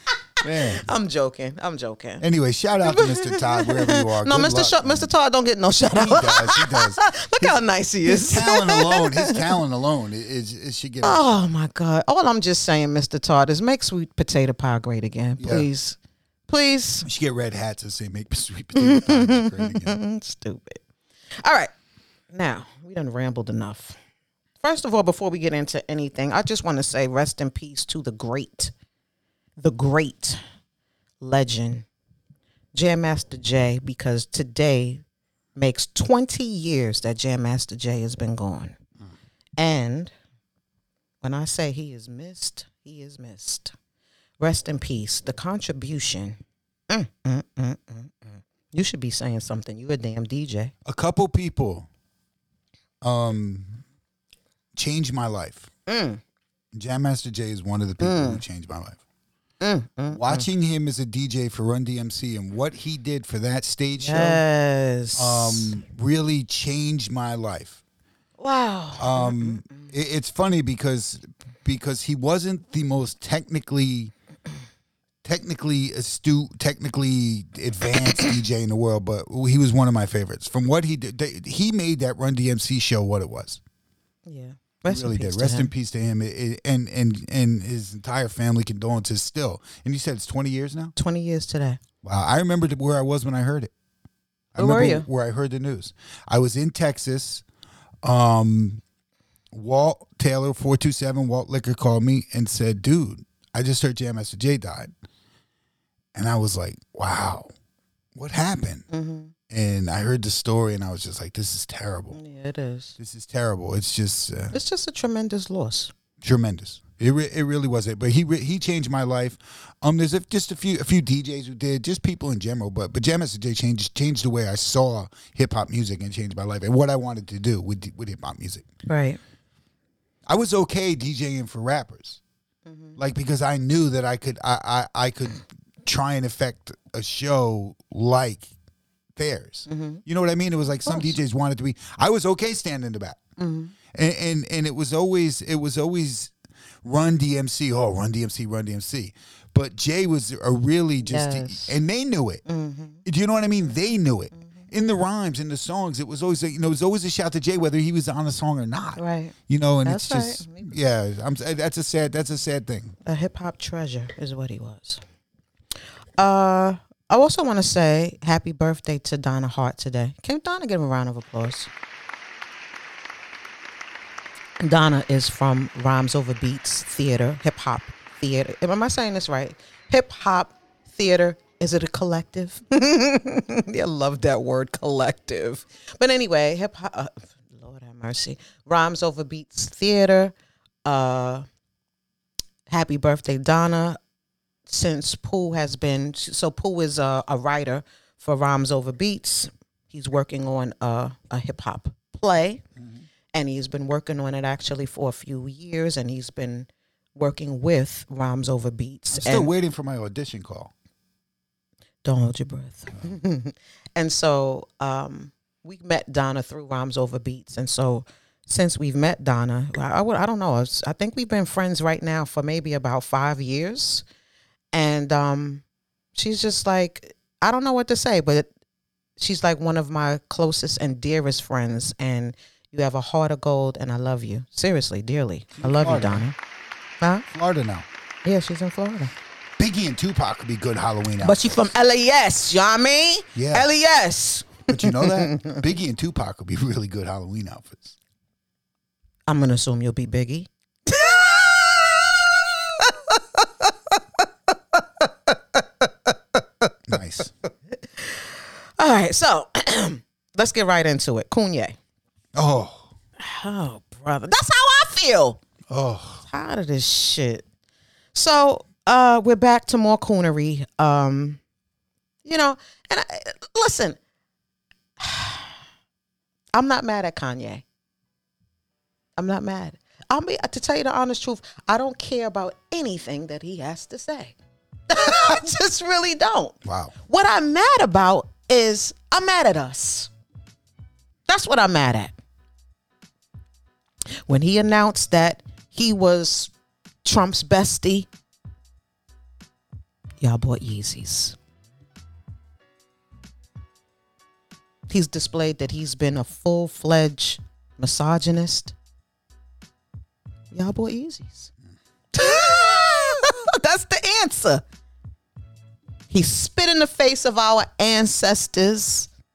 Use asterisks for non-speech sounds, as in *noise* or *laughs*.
Man. Man. I'm joking. I'm joking. Anyway, shout out to Mr. Todd wherever you are. No, Good Mr. luck, Sh- man. Mr. Todd don't get no shout out. He *laughs* does. He does. Look how nice he is. His talent alone. His talent alone. It, it, it should get. *laughs* Oh my God! All I'm just saying, Mr. Todd, is make sweet potato pie great again, Yeah. please, please. You should get red hats and say "Make sweet potato pies great again." Mm, Stupid. All right. Now, we done rambled enough. First of all, before we get into anything, I just want to say rest in peace to the great, the great legend, Jam Master Jay, because today makes 20 years that Jam Master Jay has been gone. And when I say he is missed, he is missed. Rest in peace. The contribution. Mm, mm, mm, mm. You should be saying something. You a damn DJ. A couple people, um, changed my life. Jam Master Jay is one of the people who changed my life. Watching him as a DJ for Run DMC and what he did for that stage Yes. show um, really changed my life. wow. Um, Mm-hmm. it, it's funny because because he wasn't the most technically technically astute, technically *coughs* advanced DJ in the world, but he was one of my favorites. From what he did, they, he made that Run DMC show what it was. Yeah. He Rest really in peace. did. to Rest in him. peace to him, It- it- and and and his entire family condolences still. And you said it's twenty years now. Twenty years today. Wow, I remember where I was when I heard it. I Where were remember you? Where I heard the news. I was in Texas. Um, Walt Taylor four two seven Walt Liquor called me and said, "Dude, I just heard Jam Master Jay died," and I was like, "Wow, what happened?" Mm-hmm. And I heard the story, and I was just like, "This is terrible. Yeah, it is. This is terrible. It's just." Uh, It's just a tremendous loss. tremendous. It, re- it really was it, but he re- he changed my life. Um, there's a, just a few a few DJs who did, just people in general, but but Jam Master Jay changed changed the way I saw hip hop music and changed my life and what I wanted to do with with hip hop music. Right. I was okay DJing for rappers, Mm-hmm. like because I knew that I could I I, I could try and affect a show like theirs. Mm-hmm. You know what I mean? It was like some DJs wanted to be. I was okay standing in the back, Mm-hmm. and, and and it was always it was always Run DMC. Oh, Run DMC, Run DMC. But Jay was a really just, Yes. Mm-hmm. and they knew it. Do you know what I mean? They knew it. In the rhymes, in the songs, it was always a, you know it was always a shout to Jay whether he was on a song or not. Right. You know, and it's That's just yeah. I'm eh, that's a sad that's a sad thing. A hip hop treasure is what he was. Uh, I also want to say happy birthday to Donna Hart today. Can Donna give him a round of applause? Donna is from Rhymes Over Beats Theater, Hip Hop Theater. Am I saying this right? Hip Hop Theater. Is it a collective? *laughs* I love that word, collective. But anyway, hip hop. Uh, Lord have mercy. Rhymes Over Beats Theater. Uh, happy birthday, Donna. Since Pooh has been, so Pooh is a, a writer for Rhymes Over Beats. He's working on a, a hip hop play, Mm-hmm. and he's been working on it actually for a few years, and he's been working with Rhymes Over Beats. I'm still and- waiting for my audition call. don't hold your breath. and so um, we met Donna through Rhymes Over Beats. And so since we've met Donna, I, I, would, I don't know, it's- I think we've been friends right now for maybe about five years. And um, she's just like, I don't know what to say, but she's like one of my closest and dearest friends. And you have a heart of gold, and I love you. Seriously, dearly. I love you, Florida. Donna. Huh? Florida now. Yeah, she's in Florida. Biggie and Tupac could be good Halloween But outfits. she from LAS, you know what I mean? Yeah. LAS. But you *laughs* know that Biggie and Tupac could be really good Halloween outfits. I'm gonna assume you'll be Biggie. *laughs* *laughs* Nice. All right, so *clears throat* let's get right into it. Kanye. Oh, Oh, brother. That's how I feel. oh, Tired of this shit. So uh we're back to more coonery. Um, you know, and I, listen, *sighs* I'm not mad at Kanye. I'm not mad. I mean, to tell you the honest truth, I don't care about anything that he has to say. *laughs* I just really don't. wow. What I'm mad about is I'm mad at us. That's what I'm mad at. When he announced that he was Trump's bestie, y'all bought Yeezys. He's displayed that he's been a full fledged misogynist. Y'all bought Yeezys. *laughs* That's the answer. He spit in the face of our ancestors.